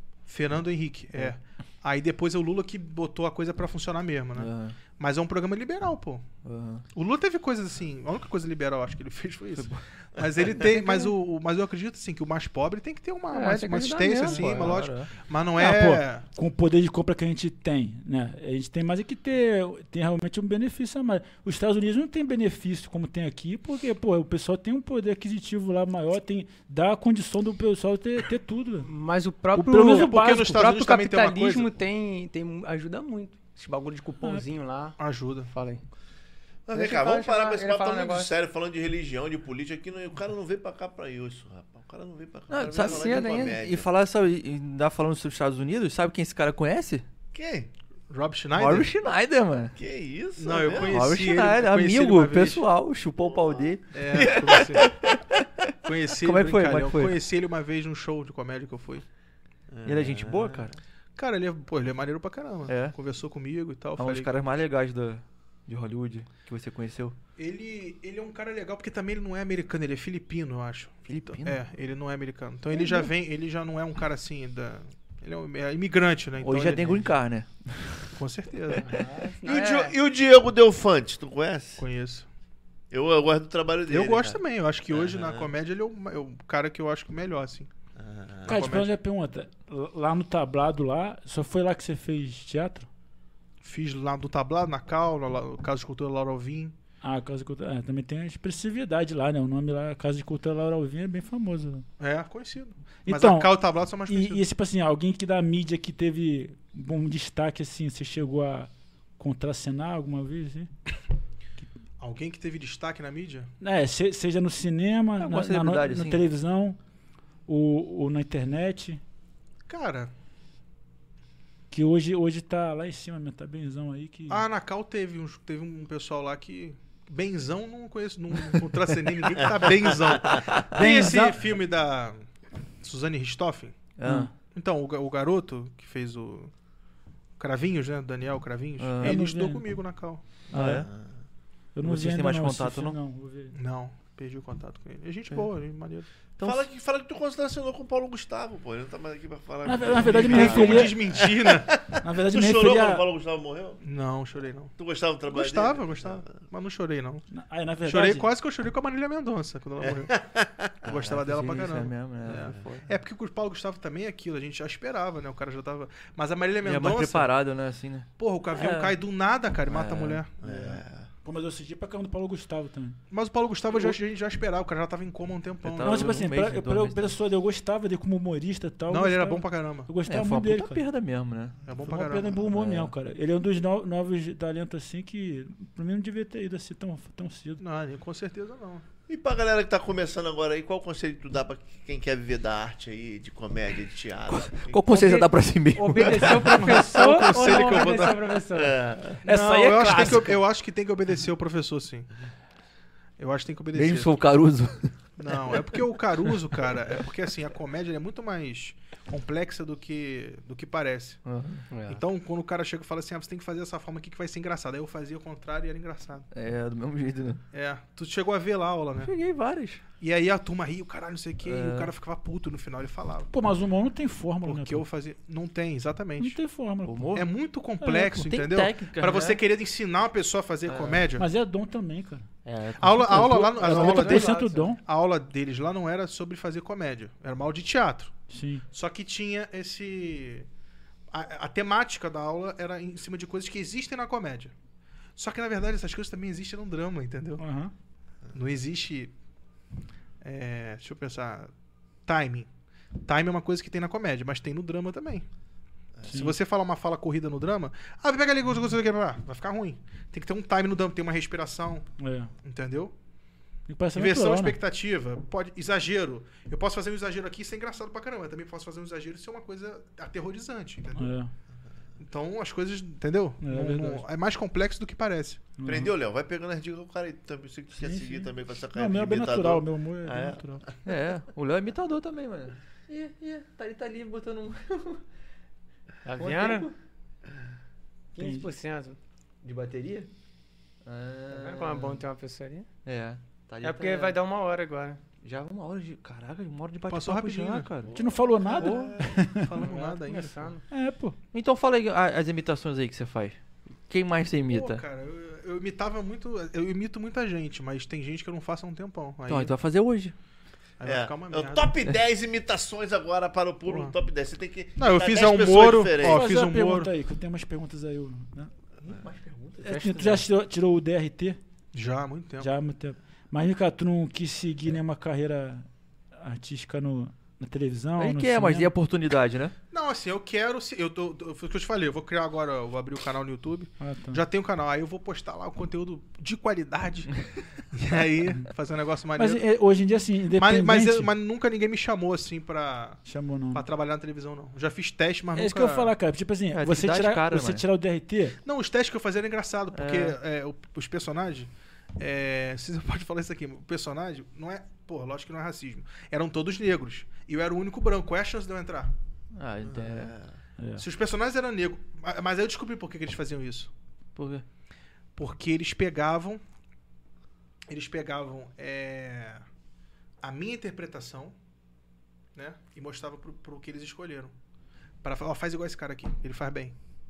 Fernando Henrique, é. Aí depois é o Lula que botou a coisa pra funcionar mesmo, né? Aham, Mas é um programa liberal, pô. aham. O Lula teve coisas assim, a única coisa liberal acho que ele fez foi isso. Mas ele tem, mas o, o- mas eu acredito assim que o mais pobre tem que ter uma, É, mais- tem que uma ajudar assistência mesmo, assim, uma lógica. Mas não Ah, é, pô, com o poder de compra que a gente tem, né? A gente tem mais é que ter, tem realmente um benefício a mais. Os Estados Unidos não tem benefício como tem aqui, porque, pô, o pessoal tem um poder aquisitivo lá maior, tem, dá a condição do pessoal ter, ter tudo. Mas o próprio, pelo menos o o básico. próprio nos Estados Unidos também tem uma capitalismo tem, tem- ajuda muito. Esse bagulho de cupomzinho lá. ajuda. Fala aí. Mas vem Deixa cá, eu vamos falar, parar com esse ele papo fala tá um muito negócio. sério, falando de religião, de política, aqui não- o cara não veio pra cá pra isso, rapaz. O cara não veio pra cá pra Não, vir tá sabe falar de cedo ainda. comédia. E falar sobre, e ainda falando sobre os Estados Unidos, sabe quem esse cara conhece? Quem? Rob Schneider? Rob Schneider, mano. Que isso? Não, eu né? conheci Rob ele, Schneider, conheci ele uma amigo, vez. pessoal, chupou o pau dele. É, conheci. conheci Como ele, é que foi? brincalhão. Como é que foi? Conheci ele uma vez num show de comédia que eu fui. Ele é gente boa, cara. Cara, ele é, pô, ele é maneiro pra caramba. É? Conversou comigo e tal. É um dos falei- caras mais legais da, de Hollywood que você conheceu. Ele, ele é um cara legal porque também ele não é americano, ele é filipino, eu acho. Filipino? Então, é, ele não é americano. Então ele já vem, ele já não é um cara assim da ele é um é imigrante, né? Então Hoje já ele- tem green card, né? Com certeza. né? E o, É. Di- e o Diego Delfante, tu conhece? Conheço. Eu, eu gosto do trabalho dele. eu gosto cara. também. Eu acho que hoje na é Aham. comédia ele é o, é o cara que eu acho que melhor, assim. Cara, deixa eu comédia. fazer uma pergunta. Lá no tablado lá, só foi lá que você fez teatro? Fiz lá do tablado, na Cal, na La- Casa de Cultura Laurovim. Ah, Casa de Cultura. ah, também tem a expressividade lá, né? O nome lá, Casa de Cultura Laura Alvim, é bem famoso. né? É, conhecido. Mas Então, a Cal e o tablado são mais E, conhecidos. e esse, tipo assim, alguém que da mídia que teve um destaque, assim, você chegou a contracenar alguma vez? Assim? Alguém que teve destaque na mídia? É, se- seja no cinema, na, Alguma na, no- celebridade, na assim. televisão, ou, ou na internet. Cara, Que hoje, hoje tá lá em cima mesmo, tá benzão aí que. A Anacal ah, teve, uns, teve um pessoal lá que. Benzão, não conheço, não, não tracei nem ninguém que tá benzão. Tem esse Benzão. filme da Suzane Richthofen. Ah, Então, o, ga- o garoto que fez o. Cravinhos, né? Daniel Cravinhos. Ah. ele Não estudou vi. comigo na Cal. ah, é? eu não Vocês vi têm ainda mais não, esse contato, filme, não? vou ver. Não, perdi o contato com ele. É gente boa, gente maneiro. Então, fala, que, fala que tu contracionou com o Paulo Gustavo, pô. Ele não tá mais aqui pra falar. Na, com na verdade, me ninguém, Como referia. Ah, desmentir, né? Na verdade, Tu me chorou referia. quando o Paulo Gustavo morreu? Não, chorei não. Tu gostava do trabalho Gostava, dele? gostava. Mas não chorei, não. Na- Ah, na verdade, Chorei quase que eu chorei com a Marília Mendonça quando ela morreu. Eu gostava dela pra É. Isso é caramba. mesmo, né? Foi. É porque com o Paulo Gustavo também é aquilo, a gente já esperava, né? O cara já tava. Mas a Marília Ele é mais Mendonça, preparado, né? Assim, né? porra, o avião É. cai do nada, cara, e mata a É. mulher. é. Pô, mas eu assisti pra caramba do Paulo Gustavo também. Mas o Paulo Gustavo já, a gente já esperava, o cara já tava em coma há um tempão. Ele né? tava- não, tipo assim, um mês, pra, dois pra- meses, pra pessoa, eu gostava dele como humorista e tal. Não, eu ele era gostava- bom pra caramba. Eu É, gostava foi uma muito dele. puta Cara. perda mesmo, né? Era bom Foi pra uma perda caramba. pro humor É. mesmo, cara. Ele é um dos no- novos talentos assim que, pra mim, não devia ter ido assim tão, tão cedo. Não, nem- com certeza não. E pra galera que tá começando agora aí, qual conselho tu dá pra quem quer viver da arte aí, de comédia, de teatro? Quem- Qual conselho você dá pra si mesmo? Obedeceu o professor É o ou conselho não que eu vou obedeceu o professor? É, Essa aí é eu, acho que tem que- clássica. eu acho que tem que obedecer o professor, sim. Eu acho que tem que obedecer. Mesmo sou o Caruso. Não, é porque o Caruso, cara, é porque assim, a comédia é muito mais complexa do que, do que parece. É. Então, quando o cara chega e fala assim, ah, você tem que fazer dessa forma aqui que vai ser engraçado. Aí eu fazia o contrário e era engraçado. É, do mesmo jeito, né? É, tu chegou a ver lá a aula, né? Peguei várias. E aí a turma ria, o caralho, não sei o quê, e É. o cara ficava puto no final, ele falava. Pô, mas o humor não tem fórmula, né? Porque pô? eu fazia. Não tem, Não exatamente. tem fórmula. pô. Humor? É muito complexo, É, pô, tem entendeu? técnica, Pra né? você querer ensinar uma pessoa a fazer comédia. Mas é dom também, cara. É, A aula, a aula lá, a é aula, deles, 90% dom. a aula deles lá não era sobre fazer comédia, era uma aula de teatro. Sim. Só que tinha esse. A, a temática da aula era em cima de coisas que existem na comédia. Só que, na verdade, essas coisas também existem no drama, entendeu? Aham. Não existe. é, deixa eu pensar. Timing. Timing é uma coisa que tem na comédia, mas tem no drama também. Se Sim. você falar uma fala corrida no drama, ah, pega ali, gosto, gosto, gosto, ah, vai ficar ruim. Tem que ter um time no drama, tem uma respiração, É. entendeu? Tem que parecer Inversão natural, né? expectativa, pode exagero. Eu posso fazer um exagero aqui e ser engraçado pra caramba, eu também posso fazer um exagero e ser uma coisa aterrorizante, entendeu? É. Então as coisas, entendeu? É, Não- não- verdade. é mais complexo do que parece. Prendeu, Léo? Vai pegando as dicas do cara aí. Também sei que tu quer Uhum. Sim, seguir sim. também com essa Não, cara o meu é de bem imitador. natural, o meu humor é bem Ah, é? natural. É, o Léo é imitador também, mano. Ih, ih, tá ali, tá ali, botando um... Tá É, vendo? 15%. De bateria? Tá Olha como é bom ter uma pessoa ali. Ah. É. Tá ali É porque pra- vai dar uma hora agora. Já uma hora de. Caraca, uma hora de bate Passou rapidinho, já, né? cara. A gente não falou nada? Não falamos nada ainda. Tá Começando. É, pô. Então fala aí a- as imitações aí que você faz. Quem mais você Pô, imita? cara, eu, eu imitava muito. Eu imito muita gente, mas tem gente que eu não faço há um tempão. Aí, então, então vai fazer hoje. aí vai É, ficar uma é o merda. top 10 imitações agora para o público. Top 10. Você tem que. Não, eu imitar fiz 10 é um pessoas Moro, diferentes. ó, Fazer fiz uma um pergunta Moro. aí, que eu tenho umas perguntas aí. Né? mais perguntas? É, tu já tirou, tirou o DRT? Já há muito tempo. Já há muito tempo. Mas, Ricardo, tu não quis seguir nenhuma carreira artística no, na televisão? Aí no que é, mas e a cinema? oportunidade, né? Não, assim, eu quero. se- Eu tô, tô- foi o que eu te falei, eu vou criar agora, eu vou abrir o canal no YouTube. Ah, tá. Já tem o canal, aí eu vou postar lá o conteúdo de qualidade. e aí, fazer um negócio Mas maneiro. é, hoje em dia, assim, Mas, independente... mas, eu- mas nunca ninguém me chamou assim pra, Chamou não. pra trabalhar na televisão, não. Já fiz teste, É mas nunca. isso que eu ia falar, cara. Tipo assim, É, tem você, que dar de tirar, cara, você mano. tirar o DRT... Não, os testes que eu fazia era engraçado, porque É. é, o- os personagens. É, você pode falar isso aqui, o personagem não é. Pô, lógico que não é racismo. Eram todos negros. E eu era o único branco. Qual é a chance de eu entrar? Ah, então é. É. Se os personagens eram negros. ma- Mas aí eu descobri por que, que eles faziam isso. Por quê? Porque eles pegavam. Eles pegavam é, a minha interpretação, né? E mostrava pro, pro que eles escolheram. Pra falar, ó, faz igual esse cara aqui, ele faz bem.